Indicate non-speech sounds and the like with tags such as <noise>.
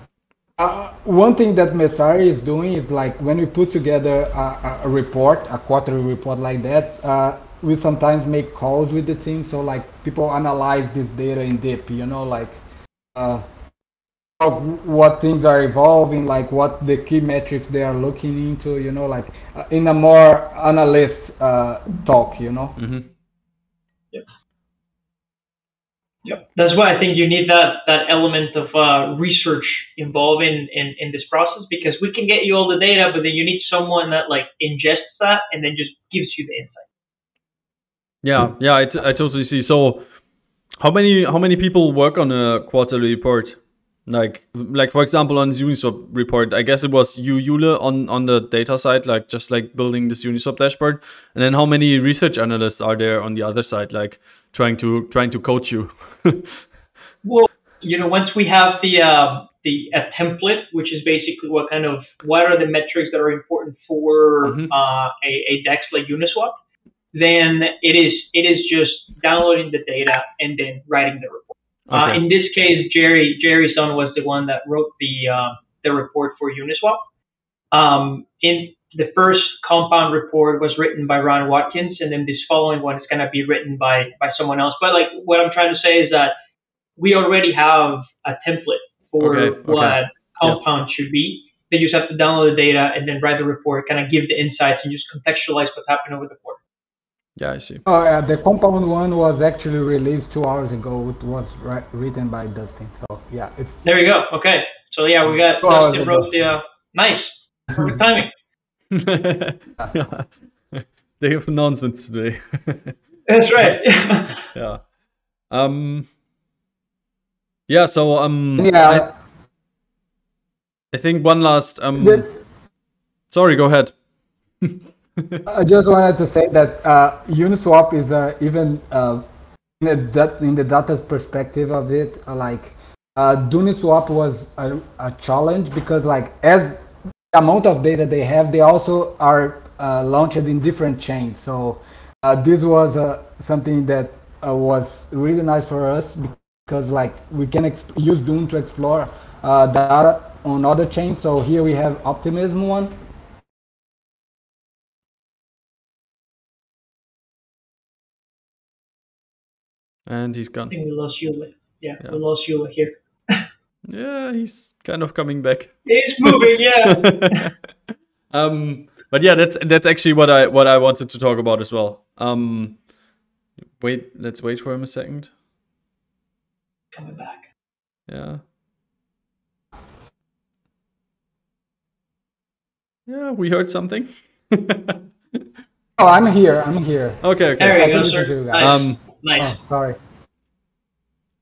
uh, one thing that Messari is doing is like when we put together a, a report, a quarterly report like that, uh, we sometimes make calls with the team. So like people analyze this data in depth, you know, like uh, what things are evolving, like what the key metrics they are looking into, you know, like uh, in a more analyst uh, talk, you know. Mm-hmm. Yep. That's why I think you need that that element of uh, research involved in, in in this process because we can get you all the data, but then you need someone that like ingests that and then just gives you the insight. Yeah, yeah, I, I totally see. So, how many how many people work on a quarterly report? Like like for example on this Uniswap report, I guess it was you Yule on on the data side, like just like building this Uniswap dashboard, and then how many research analysts are there on the other side? Like trying to trying to coach you? <laughs> well, you know, once we have the uh, the a template, which is basically what kind of what are the metrics that are important for mm-hmm. uh, a, a DEX like Uniswap, then it is it is just downloading the data and then writing the report. Uh, okay. Uh, in this case, Jerry Jerry Son was the one that wrote the uh, the report for Uniswap. Um, in the first compound report was written by Ron Watkins, and then this following one is going to be written by by someone else. But like what I'm trying to say is that we already have a template for okay, okay. what compound yeah. should be. They just have to download the data and then write the report, kind of give the insights and just contextualize what's happened over the quarter. Yeah, I see. Oh, yeah, the compound one was actually released two hours ago. It was written by Dustin. So yeah, it's there. You go. Okay, so yeah, we got Dustin wrote the uh, nice, perfect timing. They have announcements today. That's right. <laughs> yeah. Um. Yeah. So um. Yeah. I, I think one last um. The, sorry. Go ahead. <laughs> I just wanted to say that uh, Uniswap is uh, even uh, in, the, in the data perspective of it, uh, like uh, Uniswap was a, a challenge because like as amount of data they have, they also are uh, launched in different chains. So uh, this was uh, something that uh, was really nice for us because like we can use Dune to explore uh, data on other chains. So here we have Optimism one. And he's gone. I think we lost you. Yeah, yeah. we lost you here. Yeah, he's kind of coming back. He's moving, yeah. <laughs> um, but yeah, that's that's actually what I what I wanted to talk about as well. Um, wait, let's wait for him a second. Coming back. Yeah. Yeah, we heard something. <laughs> oh, I'm here. I'm here. Okay, okay. There you go, sir. Nice. Um, nice. Oh, sorry.